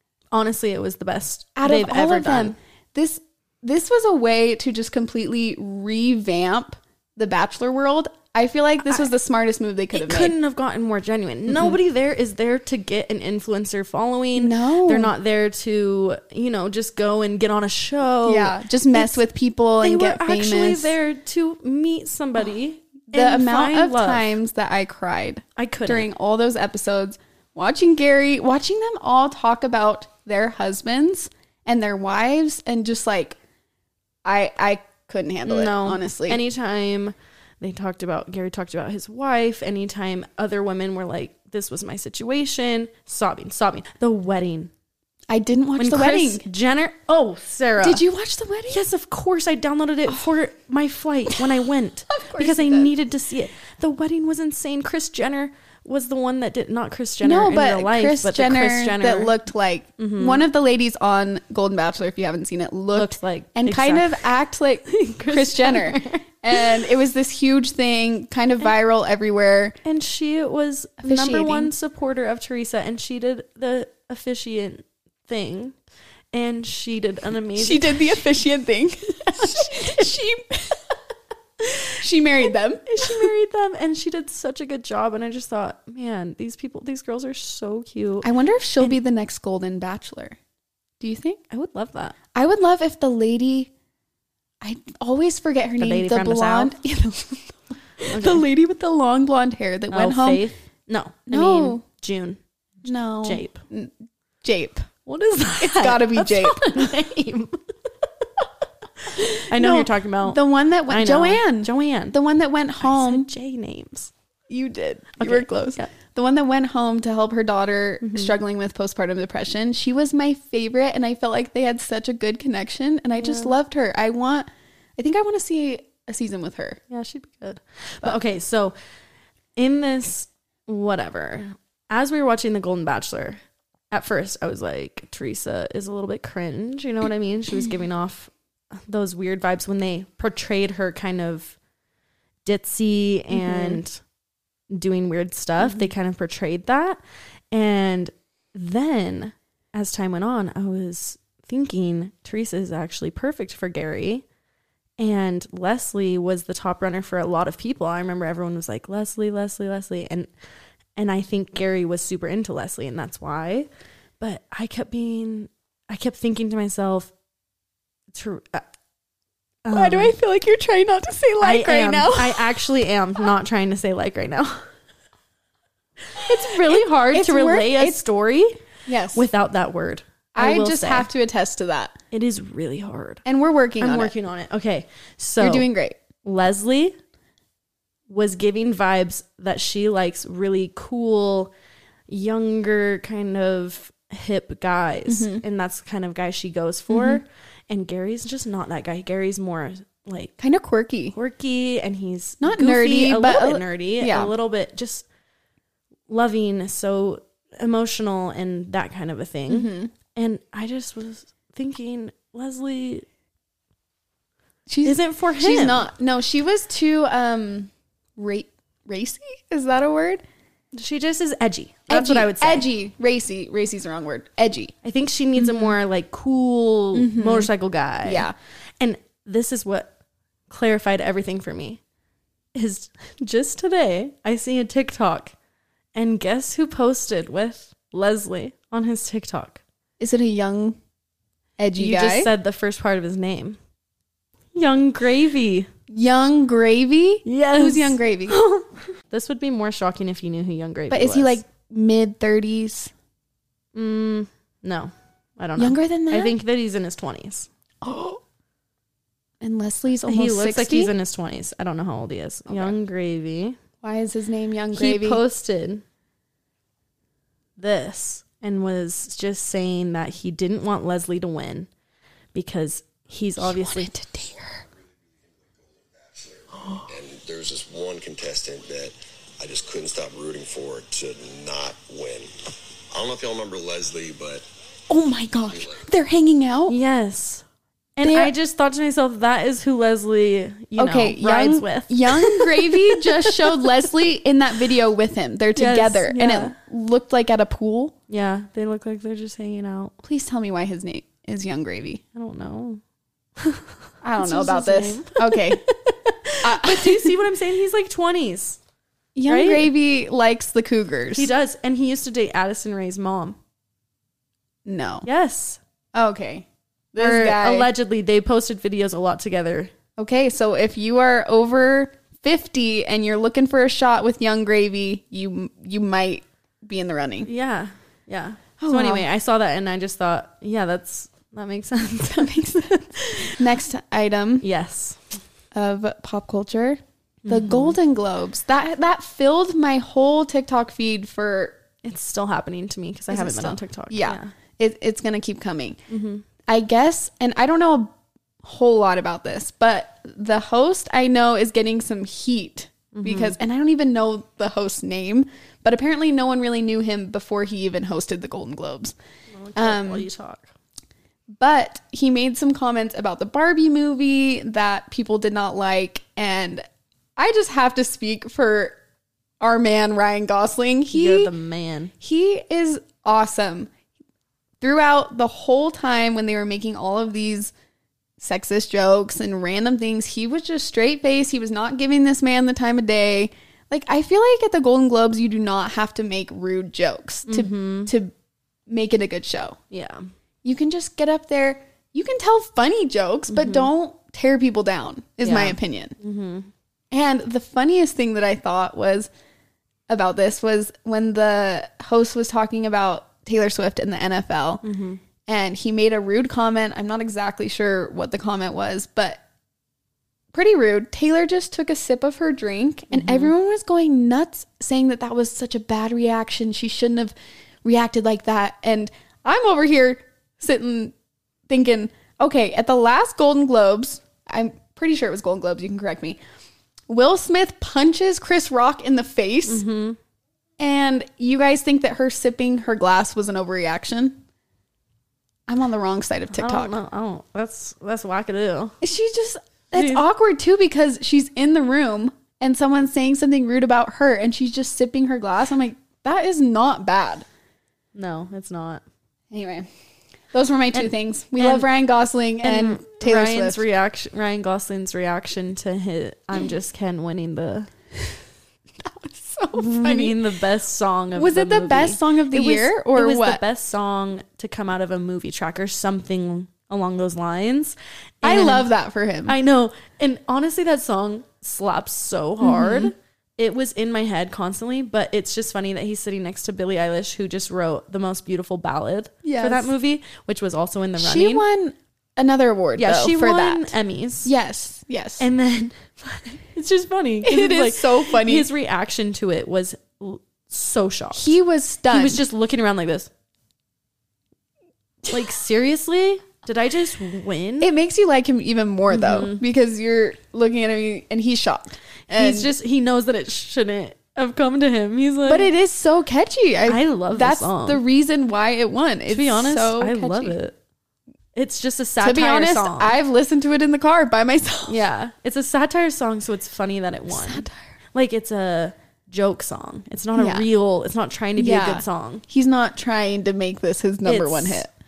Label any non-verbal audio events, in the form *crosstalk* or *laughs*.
Honestly, it was the best Out they've of all ever of them, done. this this was a way to just completely revamp the Bachelor world. I feel like this was the smartest move they could It have made. couldn't have gotten more genuine. Nobody there is there to get an influencer following. No. They're not there to, you know, just go and get on a show. Yeah, just mess with people They and were get famous. actually there to meet somebody. *gasps* the and amount find of love. times that I cried I couldn't. during all those episodes, watching Gary, watching them all talk about their husbands and their wives, and just like, I I couldn't handle it. honestly. Anytime they talked about Gary talked about his wife, anytime other women were like, This was my situation, sobbing, sobbing. The wedding. I didn't watch When the Kris wedding. Jenner Oh, Sarah. Did you watch the wedding? Yes, of course. I downloaded it *sighs* for my flight when I went *laughs* Of course because you I did. needed to see it. The wedding was insane. Chris Jenner was the one that did not Chris Jenner No, in but, real life, Kris but Jenner, the Chris Jenner Mm-hmm. that looked like one of the ladies on Golden Bachelor. If you haven't seen it, looked, Looked like- and kind of *laughs* act like Chris, Jenner. and it was this huge thing, *laughs* kind of viral everywhere. and she was number Officiating. one supporter of Teresa, and she did the officiant thing, and she did an amazing. She did the officiant *laughs* thing. she she married them. *laughs* she married them, and she did such a good job. And I just thought, man, these people, these girls are so cute. I wonder if she'll be the next Golden Bachelor. Do you think? I would love that. I would love if the lady. I always forget her name. lady the from the blonde, South? Yeah, the, the lady with the long blonde hair that went Oh, home. Faith? No, I mean No. Oh. June No, Jape. Jape. What is that? It's *laughs* gotta be Jape. name. I know No, who you're talking about. The one that Oh. I went. know. Joanne. Joanne. The one that went I said home. J names. You did. Okay, You were close. yeah. The one that went home to help her daughter Mm-hmm. struggling with postpartum depression. She was my favorite, and I felt like they had such a good connection, and I just loved her. I want, I think I want to see a season with her. Yeah, she'd be good. But okay, so in this whatever, as we were watching The Golden Bachelor, at first I was like, Teresa is a little bit cringe. You know what I mean? She was giving off those weird vibes when they portrayed her kind of ditzy and doing weird stuff. They kind of portrayed that. And then as time went on, I was thinking Teresa is actually perfect for Gary. And Leslie was the top runner for a lot of people. I remember everyone was like Leslie, Leslie, Leslie, and and I think Gary was super into Leslie, and that's why. But I kept being, I kept thinking to myself, Ter- uh, Why do I feel like you're trying not to say like Um, I right am, now? I actually am not trying to say like right now. *laughs* it's really hard it's to worth- relay a it's- story yes. With without that word. I, will just say. have to attest to that, It is really hard. and we're working I'm on working Oh. on it. Okay, so it. You're doing great. Leslie was giving vibes that she likes really cool, younger kind of hip guys. And that's the kind of guy she goes for. And Gary's just not that guy. Gary's more like Kind of quirky. quirky and he's Not goofy, nerdy, a but little a- bit nerdy, yeah. a little bit just loving, so emotional and that kind of a thing. Mm-hmm. And I just was thinking, Leslie She's isn't for him. She's not. No, she was too um, ra- racy. Is that a word? She just is edgy. That's what Edgy, I would say. Edgy, racy. Racy's the wrong word. Edgy. I think she needs a more like cool motorcycle guy. Mm-hmm. Yeah. And this is what clarified everything for me. Is just today I see a TikTok and guess who posted with Leslie on his TikTok? Is it a young, edgy You guy? just said the first part of his name. Young Gravy. young Gravy. Yes. Who's *gasps* Young Gravy? This would be more shocking if you knew who Young Gravy But was. is he like mid thirties? mm, no. I don't know. Younger than that? I think that he's in his 20s. Oh. *gasps* And Leslie's almost He looks 60? like he's in his 20s. I don't know how old he is. Young Gravy. Why is his name Young Gravy? He posted this and was just saying that he didn't want Leslie to win because he's obviously to date her. and there was this one contestant that I just couldn't stop rooting for to not win. I don't know if y'all remember Leslie, but Oh my gosh, they're hanging out. yes. And They're- I just thought to myself, that is who Leslie, you okay, know, rides young, with. young *laughs* Gravy just showed Leslie in that video with him. They're Yes, together, and yeah. it looked like at a pool. Yeah, they look like they're just hanging out. Please tell me why his name is Young Gravy. I don't know. I don't know That's about just his *laughs* this. okay, Uh, but do you see what I'm saying? He's like 20s. Young Right? Gravy likes the Cougars. He does. And he used to date Addison Ray's mom. No. Yes. Okay. This Or guy. allegedly, they posted videos a lot together. okay, so if you are over 50 and you're looking for a shot with Young Gravy, you you might be in the running. Yeah. Yeah. Oh, so wow. anyway, I saw that and I just thought, yeah, that's that makes *laughs* sense. that makes sense. Next item Yes. of pop culture, the Mm-hmm. Golden Globes. That that filled my whole TikTok feed for It's still happening to me because I Is it haven't been on still- TikTok. Yeah. It, it's going to keep coming. I guess, and I don't know a whole lot about this, but the host I know is getting some heat because, and I don't even know the host's name, but apparently no one really knew him before he even hosted the Golden Globes. Um, while you talk. But he made some comments about the Barbie movie that people did not like. And I just have to speak for our man, Ryan Gosling. He, You're the man. he is awesome. Throughout the whole time when they were making all of these sexist jokes and random things, he was just straight face. He was not giving this man the time of day. Like I feel like at the Golden Globes, you do not have to make rude jokes to to make it a good show. Yeah. You can just get up there. You can tell funny jokes, but don't tear people down. Is my Yeah. opinion. And the funniest thing that I thought was about this was when the host was talking about Taylor Swift and the NFL, and he made a rude comment. I'm not exactly sure what the comment was, but pretty rude. Taylor just took a sip of her drink, and everyone was going nuts, saying that that was such a bad reaction. She shouldn't have reacted like that. And I'm over here sitting thinking, okay, at the last Golden Globes, I'm pretty sure it was Golden Globes, you can correct me. Will Smith punches Chris Rock in the face. And you guys think that her sipping her glass was an overreaction? I'm on the wrong side of I don't TikTok. know. I don't. That's that's wackadoo. She just it's Dude. awkward too because she's in the room and someone's saying something rude about her and she's just sipping her glass. I'm like, that is not bad. No, it's not. Anyway, those were my two things. We love and- Ryan Gosling and, Taylor Ryan's Swift. Mm. reaction, Ryan Gosling's reaction to his "I'm Just Ken" winning the *laughs* so funny. winning the best song of Was it the movie. best song of the It was- year, or it was what? the best song to come out of a movie track or something along those lines. I And- love that for him. I know. And honestly, that song slaps so hard. Mm-hmm. It was in my head constantly, but it's just funny that he's sitting next to Billie Eilish, who just wrote the most beautiful ballad for that Yes. movie, which was also in the running. she won another award. yeah, though, she for won that. Emmys. Yes, yes. And then *laughs* it's just funny. 'cause It it's is so funny. His reaction to it was l- so shocked. he was stunned. He was just looking around like this. Like, seriously? Did I just win? It makes you like him even more though because you're looking at him and he's shocked. And- Mm-hmm. He's just, he knows that it shouldn't have come to him. He's like, But it is so catchy. I love the that's song. the reason why it won. It's to be honest, so I love catchy. it. It's just a To satire be honest, song. I've listened to it in the car by myself. *laughs* yeah, it's a satire song, so it's funny that it won. Like it's a joke song. It's not Yeah. a real. It's not trying to be a good song. He's not trying to make this his number It's- one hit.